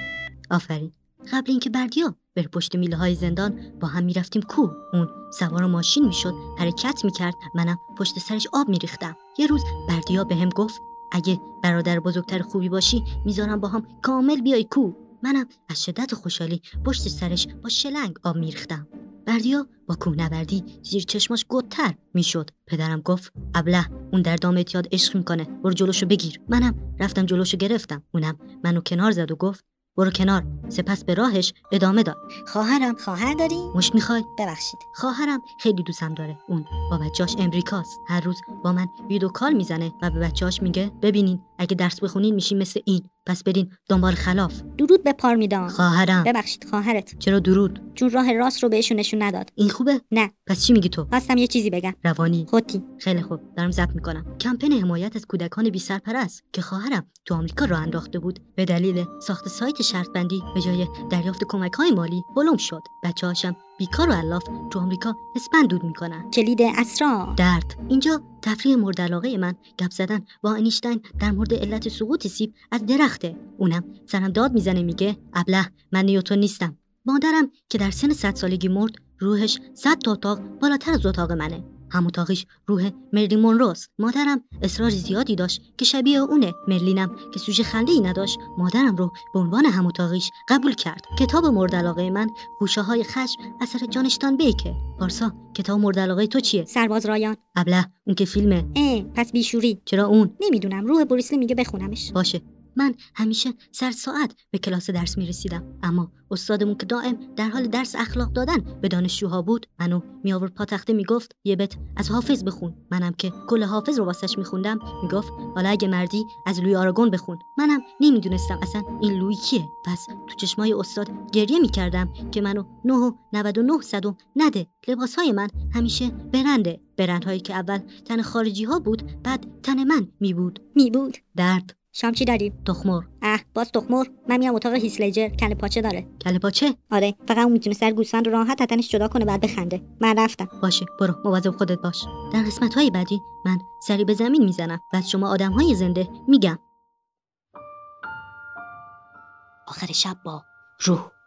آفرین قبل اینکه بردیا بر پشت میله های زندان با هم میرفتیم کوه اون سوار ماشین میشد حرکت میکرد منم پشت سرش آب میریختم یه روز بردیا به هم گفت اگه برادر بزرگتر خوبی باشی میذارم با هم کامل بیای کوه منم از شدت خوشحالی پشت سرش با شلنگ آب میریختم بردیا با کوهنوردی زیر چشماش گدتر میشد پدرم گفت ابله اون در دامت یاد عشق میکنه برو جلوشو بگیر منم رفتم جلوشو گرفتم اونم منو کنار زد و گفت برو کنار سپس به راهش ادامه داد خواهرم خواهر داری مش میخوای ببخشید خواهرم خیلی دوستم داره اون با بچهاش امریکاست هر روز با من ویدیو کال میزنه و به بچهاش میگه ببینین اگه درس بخونین میشین مثل این پس برین دنبال خلاف درود به پار میدان خواهرم ببخشید خواهرت چرا درود چون راه راست رو بهشون نشون نداد این خوبه نه خب پس چی میگی تو خواستم یه چیزی بگم روانی خودتی خیلی خوب دارم ضبط میکنم کمپین حمایت از کودکان بی سرپرست که خواهرم تو آمریکا راه انداخته بود به دلیل ساخت سایت شرط بندی به جای دریافت کمک های مالی هلم شد بچه هاشم بیکار و علاف تو آمریکا اسپند دود میکنن کلید اسرار درد اینجا تفریح مورد علاقه من گپ زدن با انیشتین در مورد علت سقوط سیب از درخته اونم سرم داد میزنه میگه ابله من نیوتن نیستم مادرم که در سن صد سالگی مرد روحش صد تا اتاق بالاتر از اتاق منه هم اتاقش روح مرلین مونروز مادرم اصرار زیادی داشت که شبیه اونه مرلینم که سوژه خنده ای نداشت مادرم رو به عنوان هم اتاقیش قبول کرد کتاب مورد علاقه من خوشه های خشم اثر جانشتان بیکه پارسا کتاب مورد علاقه تو چیه سرباز رایان ابله اون که فیلمه اه پس بیشوری چرا اون نمیدونم روح بریسلی میگه بخونمش باشه من همیشه سر ساعت به کلاس درس می رسیدم اما استادمون که دائم در حال درس اخلاق دادن به دانشجوها بود منو می آورد پاتخته می گفت یه بت از حافظ بخون منم که کل حافظ رو واسش می خوندم می گفت حالا اگه مردی از لوی آراگون بخون منم نمیدونستم اصلا این لوی کیه پس تو چشمای استاد گریه می کردم که منو 9 و 99 صدم نده لباس های من همیشه برنده برندهایی که اول تن خارجی ها بود بعد تن من می بود می بود درد شام چی داریم تخمر اه باز تخمر من میام اتاق هیسلجر کله پاچه داره کله پاچه آره فقط اون میتونه سر گوسفند رو راحت از تنش جدا کنه بعد بخنده من رفتم باشه برو مواظب خودت باش در قسمت های بعدی من سری به زمین میزنم و از شما آدم های زنده میگم آخر شب با روح